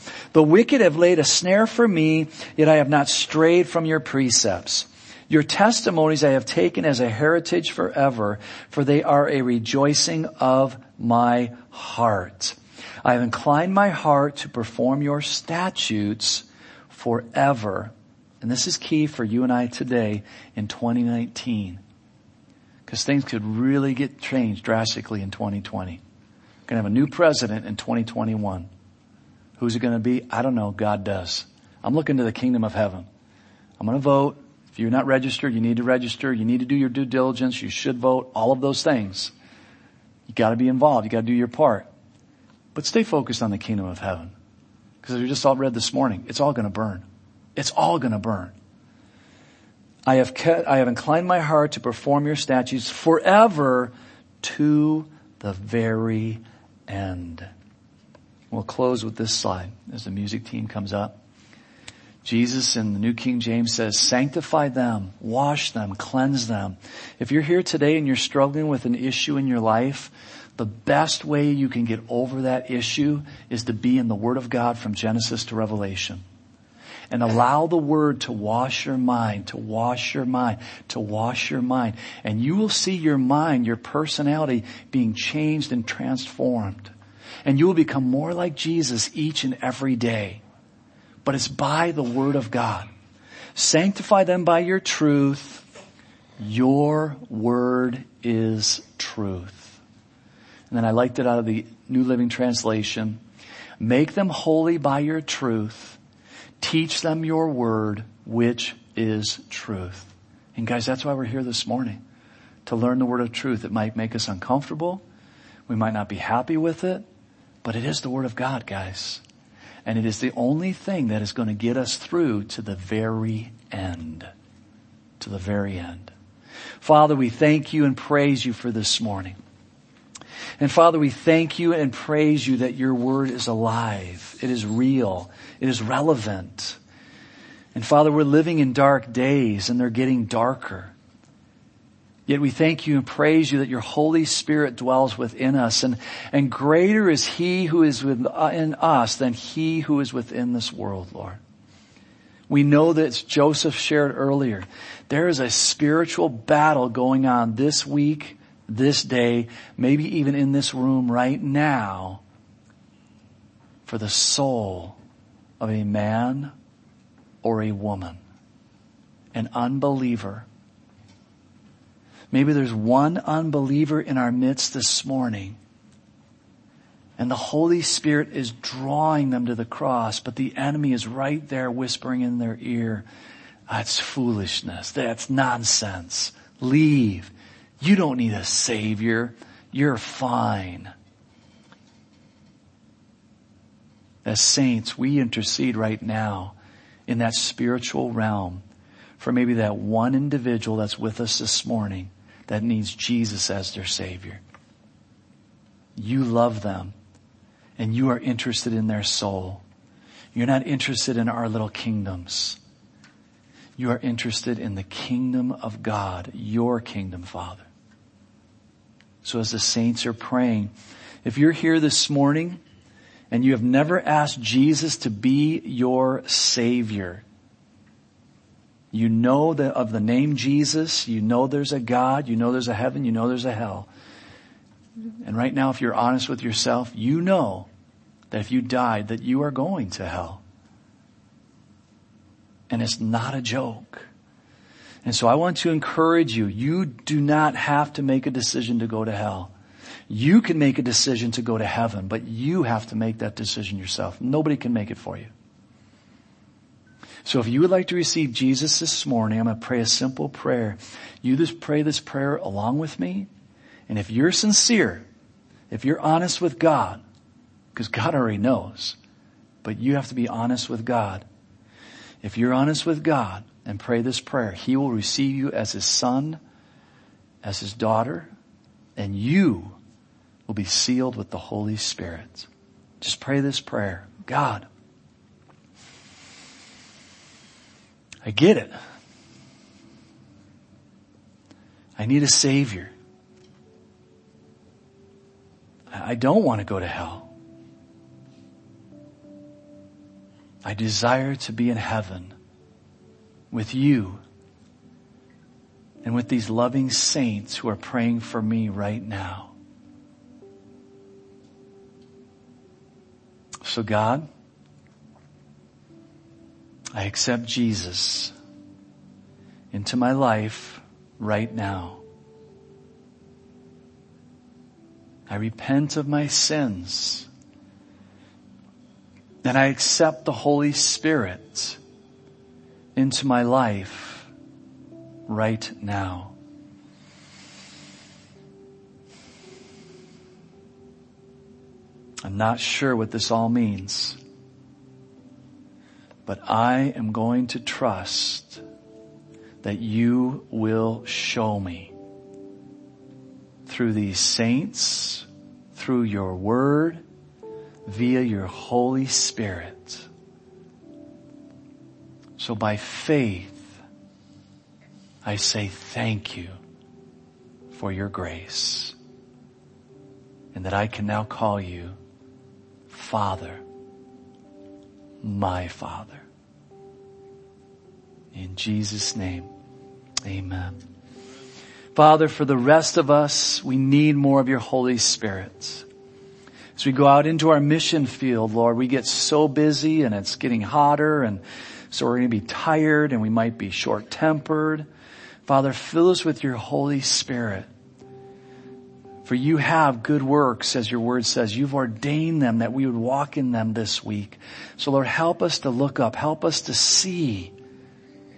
The wicked have laid a snare for me, yet I have not strayed from your precepts. Your testimonies I have taken as a heritage forever, for they are a rejoicing of my heart. I have inclined my heart to perform your statutes forever. And this is key for you and I today in 2019. Because things could really get changed drastically in 2020. We're to have a new president in 2021. Who's it to be? I don't know. God does. I'm looking to the kingdom of heaven. I'm to vote. If you're not registered, you need to register. You need to do your due diligence. You should vote. All of those things. You gotta be involved. You gotta do your part. But stay focused on the kingdom of heaven. Because as we just all read this morning, it's all gonna burn. It's all gonna burn. I have kept, I have inclined my heart to perform your statutes forever to the very end. We'll close with this slide as the music team comes up. Jesus in the New King James says, sanctify them, wash them, cleanse them. If you're here today and you're struggling with an issue in your life, the best way you can get over that issue is to be in the Word of God from Genesis to Revelation. And allow the Word to wash your mind, to wash your mind, to wash your mind. And you will see your mind, your personality being changed and transformed. And you will become more like Jesus each and every day but it's by the word of God. Sanctify them by your truth. Your word is truth. And then I liked it out of the New Living Translation. Make them holy by your truth. Teach them your word, which is truth. And guys, that's why we're here this morning. To learn the word of truth. It might make us uncomfortable. We might not be happy with it, but it is the word of God, guys. And it is the only thing that is going to get us through to the very end. To the very end. Father, we thank you and praise you for this morning. And Father, we thank you and praise you that your word is alive. It is real. It is relevant. And Father, we're living in dark days and they're getting darker. Yet we thank you and praise you that your Holy Spirit dwells within us and, and greater is He who is within uh, us than He who is within this world, Lord. We know that Joseph shared earlier. There is a spiritual battle going on this week, this day, maybe even in this room right now for the soul of a man or a woman, an unbeliever Maybe there's one unbeliever in our midst this morning. And the Holy Spirit is drawing them to the cross, but the enemy is right there whispering in their ear, that's foolishness. That's nonsense. Leave. You don't need a savior. You're fine. As saints, we intercede right now in that spiritual realm for maybe that one individual that's with us this morning that needs Jesus as their Savior. You love them and you are interested in their soul. You're not interested in our little kingdoms. You are interested in the kingdom of God, your kingdom, Father. So as the saints are praying, if you're here this morning and you have never asked Jesus to be your Savior, you know the, of the name Jesus. You know there's a God. You know there's a heaven. You know there's a hell. And right now, if you're honest with yourself, you know that if you died, that you are going to hell. And it's not a joke. And so I want to encourage you, you do not have to make a decision to go to hell. You can make a decision to go to heaven, but you have to make that decision yourself. Nobody can make it for you. So if you would like to receive Jesus this morning, I'm going to pray a simple prayer. You just pray this prayer along with me. And if you're sincere, if you're honest with God, because God already knows, But you have to be honest with God. If you're honest with God and pray this prayer, He will receive you as His son, as His daughter, and you will be sealed with the Holy Spirit. Just pray this prayer. God, I get it. I need a savior. I don't want to go to hell. I desire to be in heaven with you and with these loving saints who are praying for me right now. So God, I accept Jesus into my life right now. I repent of my sins and I accept the Holy Spirit into my life right now. I'm not sure what this all means, but I am going to trust that you will show me through these saints, through your word, via your Holy Spirit. So by faith, I say thank you for your grace and that I can now call you Father, my Father. In Jesus' name, amen. Father, for the rest of us, we need more of your Holy Spirit. As we go out into our mission field, Lord, we get so busy and it's getting hotter and so we're going to be tired and we might be short tempered. Father, fill us with your Holy Spirit. For you have good works, as your word says. You've ordained them that we would walk in them this week. So Lord, help us to look up. Help us to see